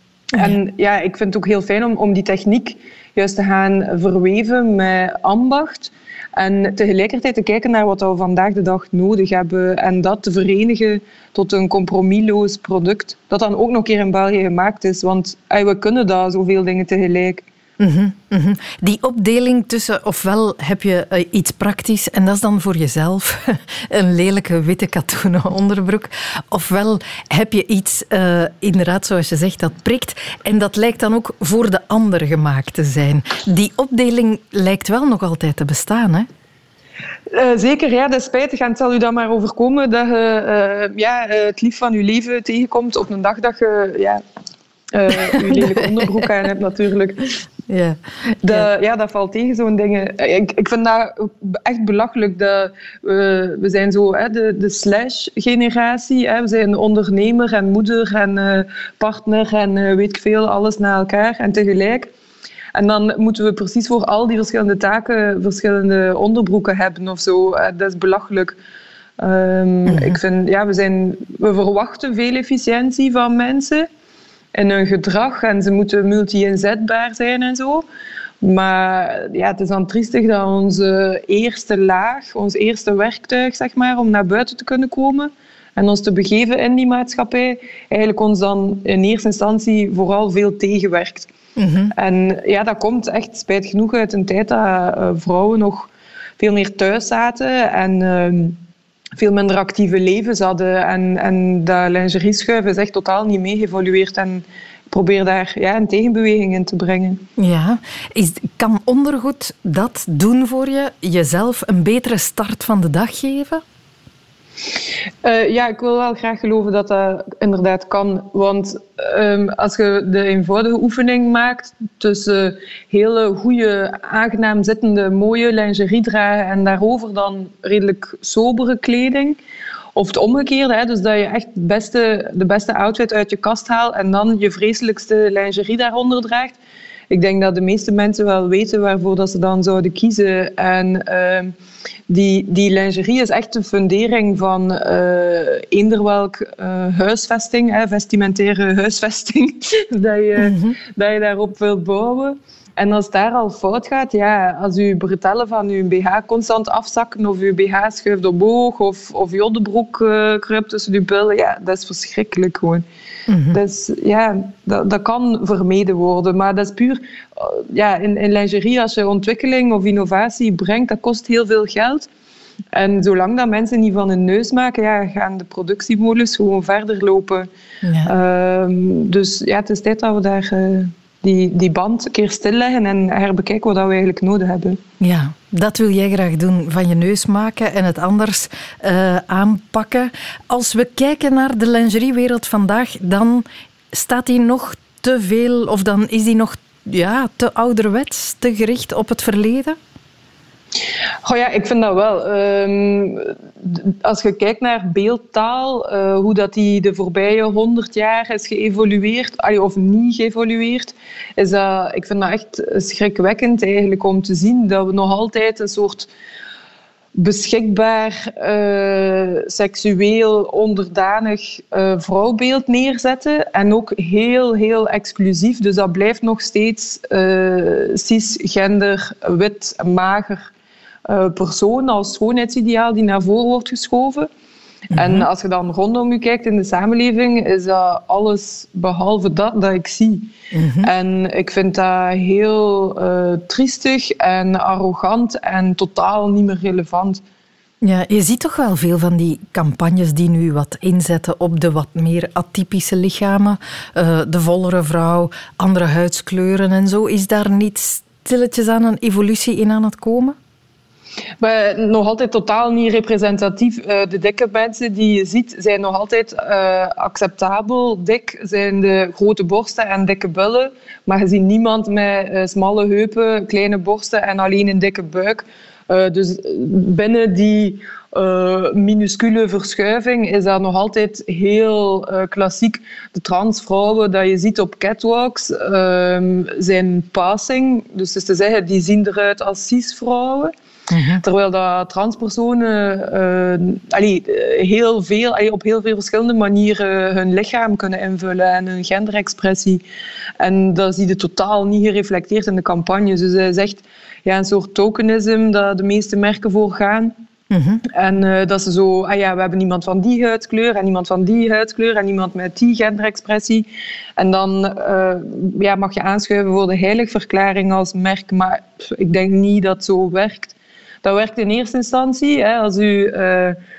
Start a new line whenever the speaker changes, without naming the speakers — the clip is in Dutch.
en ja, ik vind het ook heel fijn om, om die techniek juist te gaan verweven met ambacht. En tegelijkertijd te kijken naar wat we vandaag de dag nodig hebben en dat te verenigen tot een compromisloos product, dat dan ook nog een keer in België gemaakt is. Want we kunnen daar zoveel dingen tegelijk.
Mm-hmm, mm-hmm. Die opdeling tussen ofwel heb je uh, iets praktisch en dat is dan voor jezelf een lelijke witte katoenen onderbroek, ofwel heb je iets, uh, inderdaad zoals je zegt, dat prikt en dat lijkt dan ook voor de ander gemaakt te zijn. Die opdeling lijkt wel nog altijd te bestaan, hè?
Uh, zeker, ja, dat is spijtig. En het zal u dan maar overkomen dat je ja, het lief van je leven tegenkomt op een dag dat je ja, uh, je lelijke onderbroek aan hebt natuurlijk.
Ja.
De, ja, dat valt tegen, zo'n dingen. Ik, ik vind dat echt belachelijk. Dat we, we zijn zo hè, de, de slash-generatie. We zijn ondernemer en moeder en uh, partner en uh, weet ik veel, alles na elkaar en tegelijk. En dan moeten we precies voor al die verschillende taken verschillende onderbroeken hebben of zo. Dat is belachelijk. Um, mm-hmm. Ik vind, ja, we, zijn, we verwachten veel efficiëntie van mensen. In hun gedrag en ze moeten multi-inzetbaar zijn en zo. Maar ja, het is dan triestig dat onze eerste laag, ons eerste werktuig, zeg maar, om naar buiten te kunnen komen en ons te begeven in die maatschappij, eigenlijk ons dan in eerste instantie vooral veel tegenwerkt. Mhm. En ja, dat komt echt spijt genoeg uit een tijd dat uh, vrouwen nog veel meer thuis zaten en uh, veel minder actieve levens hadden. En, en dat lingerie-schuiven is echt totaal niet mee geëvolueerd. En probeer daar ja, een tegenbeweging in te brengen.
Ja, is, kan ondergoed dat doen voor je? Jezelf een betere start van de dag geven?
Uh, ja, ik wil wel graag geloven dat dat inderdaad kan. Want um, als je de eenvoudige oefening maakt tussen hele goede, aangenaam zittende, mooie lingerie dragen en daarover dan redelijk sobere kleding. Of het omgekeerde, hè, dus dat je echt beste, de beste outfit uit je kast haalt en dan je vreselijkste lingerie daaronder draagt ik denk dat de meeste mensen wel weten waarvoor dat ze dan zouden kiezen. En uh, die, die lingerie is echt de fundering van uh, eender welk uh, huisvesting, hè, vestimentaire huisvesting, dat, je, mm -hmm. dat je daarop wilt bouwen. En als daar al fout gaat, ja, als je bretellen van je BH constant afzakken of je BH schuift omhoog of, of je onderbroek uh, kruipt tussen je billen, ja, dat is verschrikkelijk gewoon. Mm Dus ja, dat, dat kan vermeden worden. Maar dat is puur, uh, ja, in, in lingerie, als je ontwikkeling of innovatie brengt, dat kost heel veel geld. En zolang dat mensen niet van hun neus maken, ja, gaan de productiemolens gewoon verder lopen. Ja. Uh, dus ja, het is tijd dat we daar... Uh, die, die band een keer stilleggen en herbekijken wat we eigenlijk nodig hebben.
Ja, dat wil jij graag doen, van je neus maken en het anders uh, aanpakken. Als we kijken naar de lingeriewereld vandaag, dan staat die nog te veel, of dan is die nog ja, te ouderwets, te gericht op het verleden?
Oh ja, ik vind dat wel. Um, als je kijkt naar beeldtaal, uh, hoe dat die de voorbije honderd jaar is geëvolueerd, of niet geëvolueerd, is dat, ik vind dat echt schrikwekkend eigenlijk om te zien dat we nog altijd een soort beschikbaar, uh, seksueel, onderdanig uh, vrouwbeeld neerzetten. En ook heel, heel exclusief. Dus dat blijft nog steeds uh, cisgender, wit, mager uh, persoon als schoonheidsideaal die naar voren wordt geschoven. Mm -hmm. En als je dan rondom je kijkt in de samenleving, is dat alles behalve dat dat ik zie. Mm -hmm. En ik vind dat heel uh, triestig en arrogant en totaal niet meer relevant.
Ja, je ziet toch wel veel van die campagnes die nu wat inzetten op de wat meer atypische lichamen. Uh, de vollere vrouw, andere huidskleuren en zo. Is daar niet stilletjes aan een evolutie in aan het komen?
Maar nog altijd totaal niet representatief. Uh, de dikke mensen die je ziet, zijn nog altijd uh, acceptabel. Dik zijn de grote borsten en dikke bullen. Maar je ziet niemand met uh, smalle heupen, kleine borsten en alleen een dikke buik. dus binnen die minuscule verschuiving is dat nog altijd heel klassiek. De transvrouwen dat je ziet op catwalks zijn passing. Dus is te zeggen, die zien eruit als cisvrouwen. Mhm. Terwijl dat transpersonen uh, allee, heel veel, allee, op heel veel verschillende manieren hun lichaam kunnen invullen en hun genderexpressie. En dat zie je totaal niet gereflecteerd in de campagne. Dus hij zegt ja, een soort tokenisme dat de meeste merken voor gaan. Mm En uh, dat ze zo, ah ja, we hebben iemand van die huidskleur en iemand van die huidskleur en iemand met die genderexpressie. En dan uh, ja, mag je aanschuiven voor de heiligverklaring als merk, maar ik denk niet dat zo werkt. Dat werkt in eerste instantie. Hè, als u uh,